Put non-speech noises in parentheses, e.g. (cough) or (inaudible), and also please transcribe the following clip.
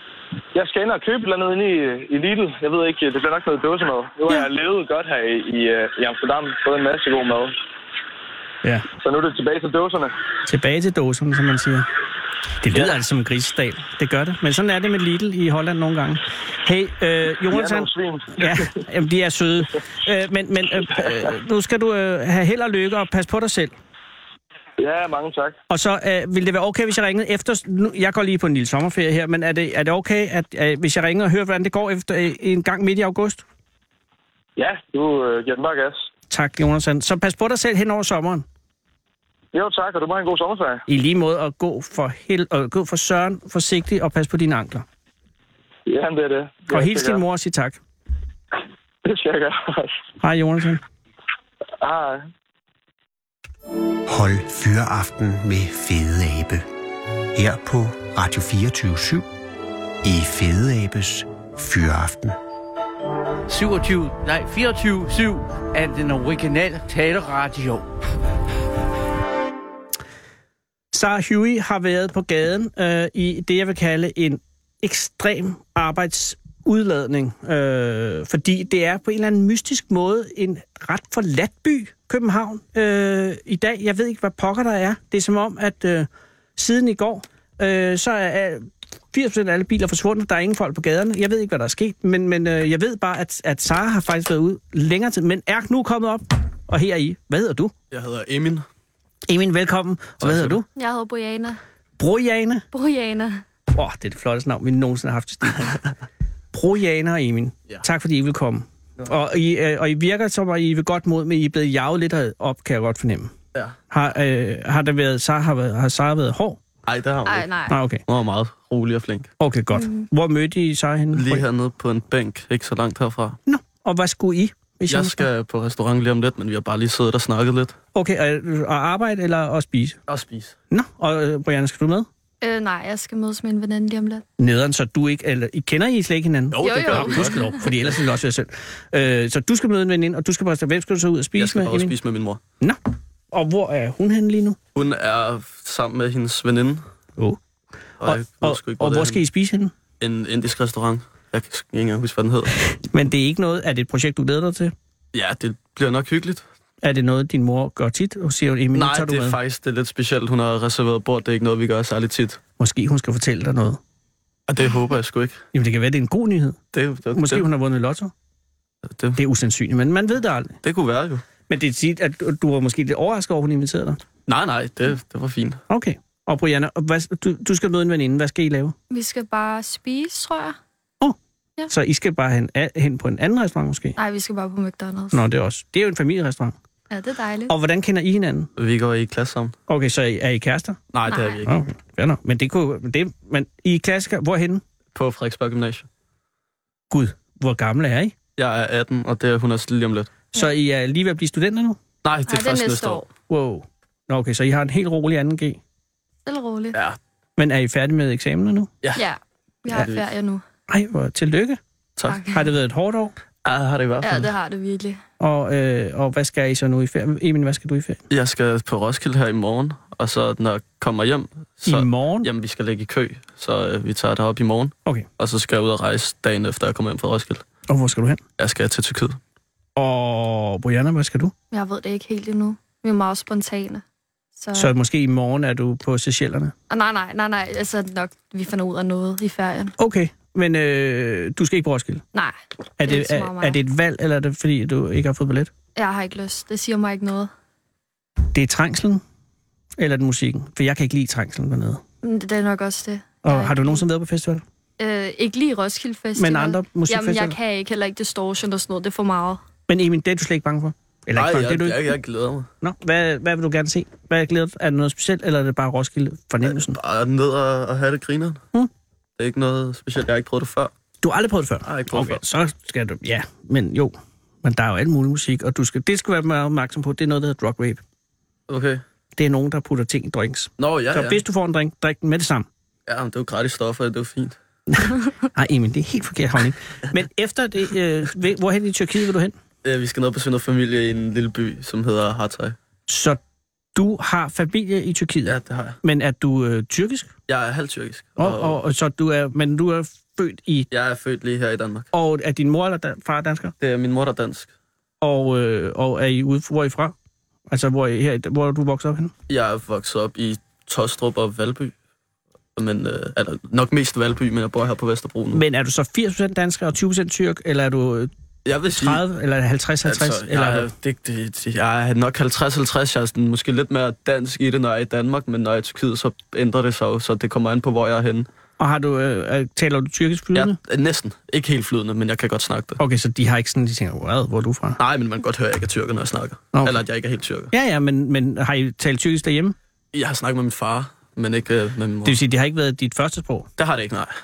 Jeg skal ind og købe et eller andet inde i, i Lidl. Jeg ved ikke, det bliver nok noget dåsemad. Nu har jeg levet godt her i, i, øh, i Amsterdam, fået en masse god mad. Ja, Så nu er det tilbage til dåserne. tilbage til dåsen, som man siger. Det lyder ja. altså som en grisestal. Det gør det. Men sådan er det med Lidl i Holland nogle gange. Hey, øh, Jonas, Ja, nogle svin. Ja, jamen, de er søde. Øh, men men øh, øh, nu skal du øh, have held og lykke og passe på dig selv. Ja, mange tak. Og så øh, vil det være okay, hvis jeg ringede efter... Nu, jeg går lige på en lille sommerferie her, men er det, er det okay, at, øh, hvis jeg ringer og hører, hvordan det går efter øh, en gang midt i august? Ja, du øh, giver den bare gas. Tak, Jonas. Sand. Så pas på dig selv hen over sommeren. Jo, tak, og du må have en god sommerferie. I lige måde at gå for, hel, og gå for søren forsigtigt og pas på dine ankler. Ja, det er det. Og Ja, hils det din gør. mor og sig tak. Det skal jeg Ah. gøre. Hej, Jonas. Sand. Hej. Hold fyreaften med Fede Abe. Her på Radio 24 i Fede Abes Fyreaften. 27, nej, 24-7 af den originale taleradio. Sarah Huey har været på gaden øh, i det, jeg vil kalde en ekstrem arbejdsudladning, øh, fordi det er på en eller anden mystisk måde en ret forladt by, København, øh, i dag. Jeg ved ikke, hvad pokker der er. Det er som om, at øh, siden i går, øh, så er, er 80% af alle biler forsvundet. Der er ingen folk på gaderne. Jeg ved ikke, hvad der er sket, men, men øh, jeg ved bare, at, at Sara har faktisk været ude længere tid, men er nu kommet op, og her er I. Hvad hedder du? Jeg hedder Emin. Emin, velkommen. Og hvad hedder du? Jeg hedder Brianna. Brojane. Brianna. Åh, oh, det er det flotteste navn, vi nogensinde har haft til stil. (laughs) Brojaner og Emin, ja. Ja. tak fordi I vil komme. Og I, øh, og I virker som, at I vil godt mod, men I er blevet jaget lidt op, kan jeg godt fornemme. Ja. Har, øh, har der været, Sara har, været, har Sara været hård? Ej, der har hun Ej, ikke. nej. Nej, okay. Hun var meget rolig og flink. Okay, godt. Mm. Hvor mødte I Sara henne? Lige hernede på en bænk, ikke så langt herfra. Nå, og hvad skulle I? Hvis I Jeg nu- skal på restaurant lige om lidt, men vi har bare lige siddet og snakket lidt. Okay, og, og arbejde eller at spise? Og spise. Nå, og øh, Brianna, skal du med? Øh, nej, jeg skal mødes med en veninde lige om lidt. Nederen, så du ikke... Eller, I kender I slet ikke hinanden? Jo, Jo, det gør jo. vi Nå, godt. gudskelov, fordi ellers ville det også være selv. Øh, så du skal møde en veninde, og du skal bare... Hvem skal du så ud og spise Jeg skal med? bare ud Emin? og spise med min mor. Nå, og hvor er hun henne lige nu? Hun er sammen med hendes veninde. Oh. Og, Og, jeg ved og, sgu ikke, og det hvor er skal I spise henne? henne. En indisk restaurant. Jeg kan sgu ikke engang huske, hvad den hedder. Men det er ikke noget, er det et projekt, du glæder dig til? Ja, det bliver nok hyggeligt. Er det noget, din mor gør tit? Og siger, Emil, nu Nej, tager du det er med. faktisk det er lidt specielt. Hun har reserveret bord. Det er ikke noget, vi gør særlig tit. Måske hun skal fortælle dig noget. Og det håber jeg sgu ikke. Jamen, det kan være, det er en god nyhed. Det, det, Måske det, hun har vundet lotto. det, det, Det er usandsynligt, men man ved det aldrig. det kunne være jo. Men det er tit, at du- du var måske lidt overrasket over, at hun inviterede dig. Nej, nej, det, det var fint. Okay. Og Brianna, og hvad, du, du skal møde en veninde. Hvad skal I lave? Vi skal bare spise, tror jeg. Ja. Så I skal bare hen, a- hen på en anden restaurant måske? Nej, vi skal bare på McDonald's. Nå, det er også. Det er jo en familierestaurant. Ja, det er dejligt. Og hvordan kender I hinanden? Vi går i klasse sammen. Okay, så er I- er I kærester? Nej, det er vi Nej. ikke. Okay, fair nok. Men det kunne jo- men det, men I er klassiker, hvorhenne? På Frederiksberg Gymnasium. Gud, hvor gamle er I? Jeg er 18, og det er hun også lige om lidt. Så I er lige ved at blive studenter nu? Nej, det Nej, er først næste år. Wow. Nå, okay, så I har en helt rolig 2G. Stille og roligt. Ja, Men er I færdige med eksamener nu? Ja, vi har Ja. ferie nu. Ej, hvor tillykke. tak. Har det været et hårdt år? Ja, har det i hvert Ja, fald. det har det virkelig. Og, øh, og hvad skal I så nu i ferie? Emil, hvad skal du i ferie? Jeg skal på Roskilde her i morgen, og så når jeg kommer hjem, så... I morgen? Jamen, vi skal ligge i kø, så øh, vi tager det op i morgen. Okay. Og så skal jeg ud og rejse dagen efter, jeg kommer hjem fra Roskilde. Og hvor skal du hen? Jeg skal til Tyrkiet. Og Brianna, hvad skal du? Jeg ved det ikke helt endnu. Vi er meget spontane. Så... Så måske i morgen er du på Seychellerne. Ah, nej, nej, nej, nej. Altså nok, vi finder ud af noget i ferien. Okay, men øh, du skal ikke på Roskilde. Nej, Er Det er det, ikke så meget er, mig. er det et valg, eller er det fordi, du ikke har fået billet? jeg har ikke lyst. Det siger mig ikke noget. Det er trængslen, eller er det musikken? For jeg kan ikke lide trængslen dernede. Men Det er nok også det. Jeg er Og har du ikke- nogensinde været på festival? Øh, ikke lige Roskilde Festival. Men andre Jamen, musikfestivaler? jeg kan ikke heller ikke distortion og sådan noget. Det er for meget. Men Emil, det er du slet ikke bange for? Eller Nej, ikke, jeg, det, er du jeg, ikke? jeg, glæder mig. Nå, hvad, hvad vil du gerne se? Hvad er glædet? Er det noget specielt, eller er det bare Roskilde fornemmelsen? Bare ned og, og have det grineren. Mm. Det er ikke noget specielt. Jeg har ikke prøvet det før. Du har aldrig prøvet det før? Jeg har ikke prøvet det så skal du... Ja, men jo. Men der er jo alt mulig musik, og du skal, det skal du være meget opmærksom på. Det er noget, der hedder drug rape. før. Okay. Det er nogen, der putter ting i drinks. Nå, ja, så ja. hvis du får en drink, drik den med det samme. Ja, men det er jo gratis stoffer, det er jo fint. Nej, Emil, det er helt forkert, Havning. Men efter det, øh, ved- hvorhen i Tyrkiet vil du hen? Øh, Vi skal ned og besøge noget familie i en lille by, som hedder Hatay. Så du har familie i Tyrkiet? Ja, det har jeg. Men er du øh, tyrkisk? Jeg er halvtyrkisk. Og, og, og, så du er, men du er født i... Jeg er født lige her i Danmark. Og er din mor eller da, far dansker? Det er min mor, der er dansk. Og, øh, og er I ude, hvor er I fra? Altså, hvor er, I, her, i- hvor er du vokset op henne? Jeg er vokset op i Tostrup og Valby. Men, øh, eller nok mest Valby, men jeg bor her på Vesterbro nu. Men er du så 80% dansker og 20% tyrk, eller er du øh, jeg vil sige, 30, eller 50-50? Altså, jeg, eller er er, du, det, det, jeg er nok 50-50. Jeg er sådan, måske lidt mere dansk i det, når jeg er i Danmark, men når jeg er i Tyrkiet, så ændrer det sig jo, så det kommer an på, hvor jeg er henne. og har du, øh, øh, taler du tyrkisk flydende? Jeg, er Øh, næsten. Ikke helt flydende, men jeg kan godt snakke det. Okay, så de har ikke sådan, de tænker, "Wow, hvor er du fra? Nej, men man kan godt høre, at jeg ikke er tyrker, når jeg snakker. Okay. Okay. Eller at jeg ikke er helt tyrker. Ja, ja, men, men har I talt tyrkisk derhjemme? Jeg har snakket med min far, men ikke øh, med min mor. Det vil sige, det har ikke været dit første sprog. Det har det ikke, nej.